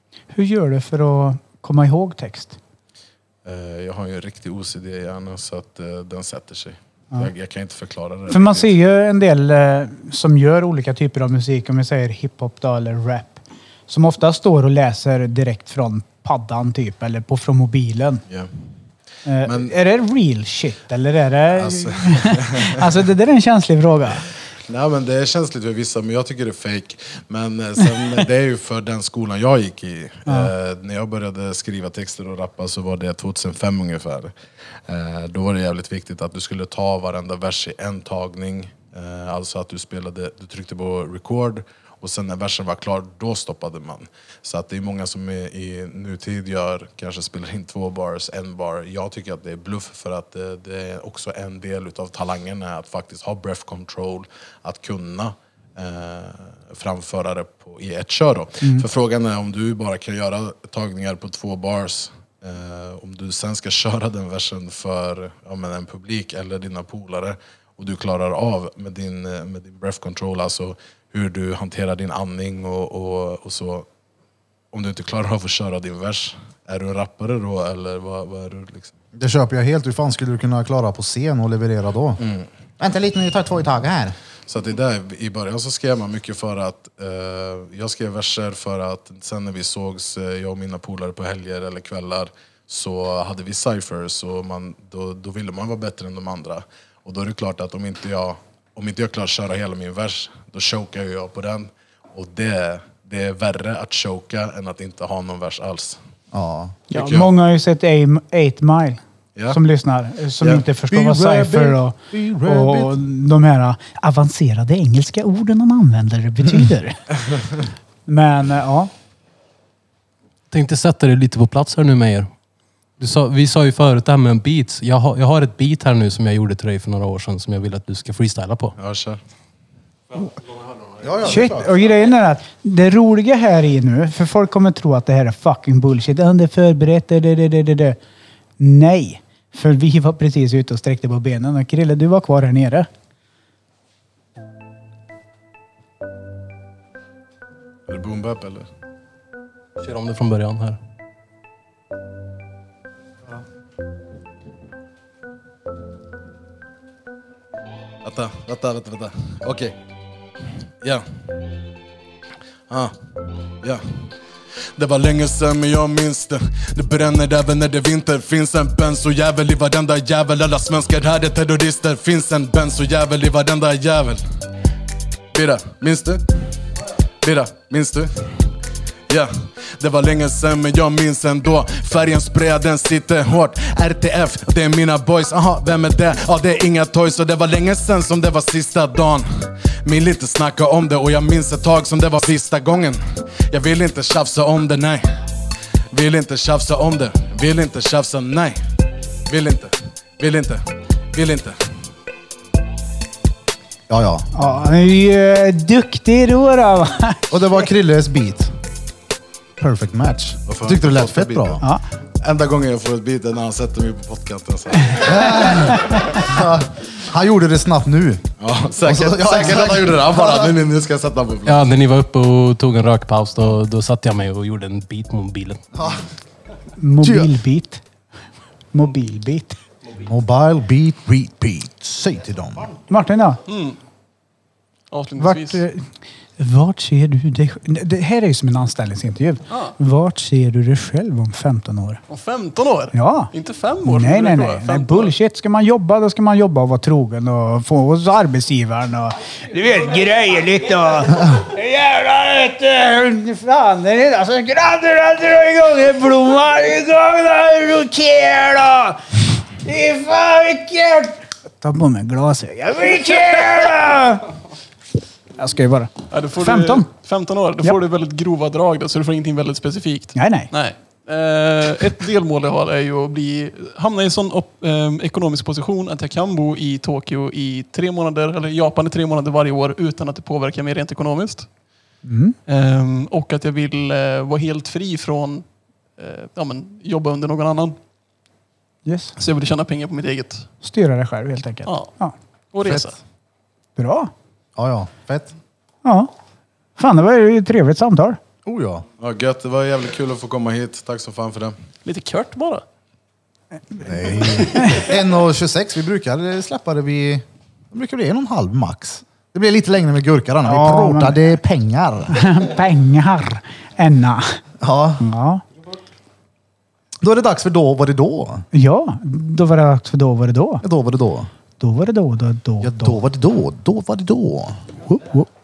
Hur gör du för att komma ihåg text? Eh, Jag har ju en riktig OCD-hjärna så att eh, den sätter sig. Ja. Jag, jag kan inte förklara det. För man ser ju en del eh, som gör olika typer av musik, om vi säger hiphop då, eller rap, som ofta står och läser direkt från paddan typ, eller på, från mobilen. Ja. Eh, Men- är det real shit eller är det... Alltså, Alltså. det där är en känslig fråga. Nej men det är känsligt för vissa, men jag tycker det är fake. Men eh, sen, det är ju för den skolan jag gick i. Eh, när jag började skriva texter och rappa så var det 2005 ungefär. Eh, då var det jävligt viktigt att du skulle ta varenda vers i en tagning. Eh, alltså att du spelade, du tryckte på record och sen när versen var klar, då stoppade man. Så att det är många som är i nutid gör, kanske spelar in två bars, en bar. Jag tycker att det är bluff för att det, det är också en del utav talangen är att faktiskt ha breath control, att kunna eh, framföra det på, i ett kör. Då. För frågan är om du bara kan göra tagningar på två bars, eh, om du sen ska köra den versen för ja, men en publik eller dina polare och du klarar av med din, eh, med din breath control, alltså hur du hanterar din andning och, och, och så. Om du inte klarar av att köra din vers, är du en rappare då eller vad, vad är du? Liksom? Det köper jag helt. Hur fan skulle du kunna klara på scen och leverera då? Mm. Vänta lite nu, tar två i taget här. Så att det där, i början så skrev man mycket för att eh, jag skrev verser för att sen när vi sågs, eh, jag och mina polare på helger eller kvällar så hade vi cyphers och man, då, då ville man vara bättre än de andra. Och då är det klart att om inte jag, om inte jag klarar att köra hela min vers, då chokar ju jag på den. Och det, det är värre att choka än att inte ha någon vers alls. Ja. Ja, Tycker jag. många har ju sett 8 Mile Ja. som lyssnar, eh, som Ja. inte förstår Be vad cypher och, rabbit, be och de här eh, avancerade engelska orden de använder betyder. Men eh, ja, Tänkte sätta dig lite på plats här nu Meijer. Du sa, vi sa ju förut det här med beats. Jag har, jag har ett beat här nu som jag gjorde till dig för några år sedan som jag vill att du ska freestyla på. Ja, kör. shit. Och grejen är att det roliga här i nu, för folk kommer tro att det här är fucking bullshit. Ja, Det är förberett, det, det, det, det, det, det. Nej, för vi var precis ute och sträckte på benen och Krille, du var kvar här nere. Är det boom bap eller? Kör om det från början här. Vänta, vänta, vänta, vänta. Okej. Ja. Ah. Ja. Det var länge sen men jag minns det. Det bränner även när det är vinter. Finns en bensojävel i varenda jävel. Alla svenskar här är terrorister. Finns en bensojävel i varenda jävel. Birra, minns du? Birra, minns du? Ja, det var länge sen men jag minns ändå Färgen sprayad, den sitter hårt RTF, det är mina boys, aha vem är det? Ja det är inga toys och det var länge sen som det var sista dagen Vill inte snacka om det och jag minns ett tag som det var sista gången Jag vill inte tjafsa om det, nej Vill inte tjafsa om det, vill inte tjafsa, nej Vill inte, vill inte, vill inte Ja, ja. Ja, han är ju eh, duktig då. då va? Och det var Krilles beat. Perfect match. Varför har Tyckte det jag lät inte fått fett det bra. beatet? Ja. Enda gången jag får ett beat är när han sätter mig på podcasten. Så här. Han gjorde det snabbt nu. Ja, säkert, Och så- ja, säkert att exakt. han gjorde det. Han bara, nu, nu, nu ska jag sätta på plats. Ja, när ni var uppe och tog en rökpaus, då, då satte jag mig och gjorde en bit med mobilen. Mobilbit. Mobilbit. Mobile beat repeat. Säg till dem. Martin då? Avslutningsvis. Vart, eh, vart ser du dig sj- Det här är ju som en anställningsintervju. Vart ser du dig själv om 15 år? Om 15 år? Ja. Inte fem år? nej, men nej, det tror nej. jag. nej. 15 år. Bullshit. Ska man jobba, då ska man jobba och vara trogen och få hos arbetsgivaren och... Du vet, grejligt och... Jävlar vet du! Fan, det är alltså grannen drar igång en blomma. Igång då! Roker då! Fy fan vilket... Ta på mig glasögon. Roker då! Jag ska ju bara... Ja, då får 15. Du, 15 år. Då Ja. får du väldigt grova drag då, så du får ingenting väldigt specifikt. Nej, nej. Nej. Eh, ett delmål jag har är ju att bli, hamna i en sån op, ehm, ekonomisk position att jag kan bo i Tokyo i tre månader, eller Japan i tre månader varje år utan att det påverkar mig rent ekonomiskt. Ehm, och att jag vill eh, vara helt fri från eh, ja, men, jobba under någon annan. Yes. Så jag vill tjäna pengar på mitt eget. Styra dig själv helt enkelt. Ja. ja. Och resa. Bra. Ja, ja. Fett. Ja. Fan, det var ju ett trevligt samtal. Oh ja. Ja, gött, det var jävligt kul att få komma hit. Tack så fan för det. Lite kört bara. Nej. 1.26. Vi brukar eh, släppa det vid... Det brukar bli en och en halv max. Det blir lite längre med gurkan. Vi Ja, pratade pengar. Pengar. Enna. Ja. Ja. Då är det dags för Då var det då. ja, då var det dags för då var det då. Ja, Då var det då. Då var det då, då, då, Ja, då var det då. Då var det då.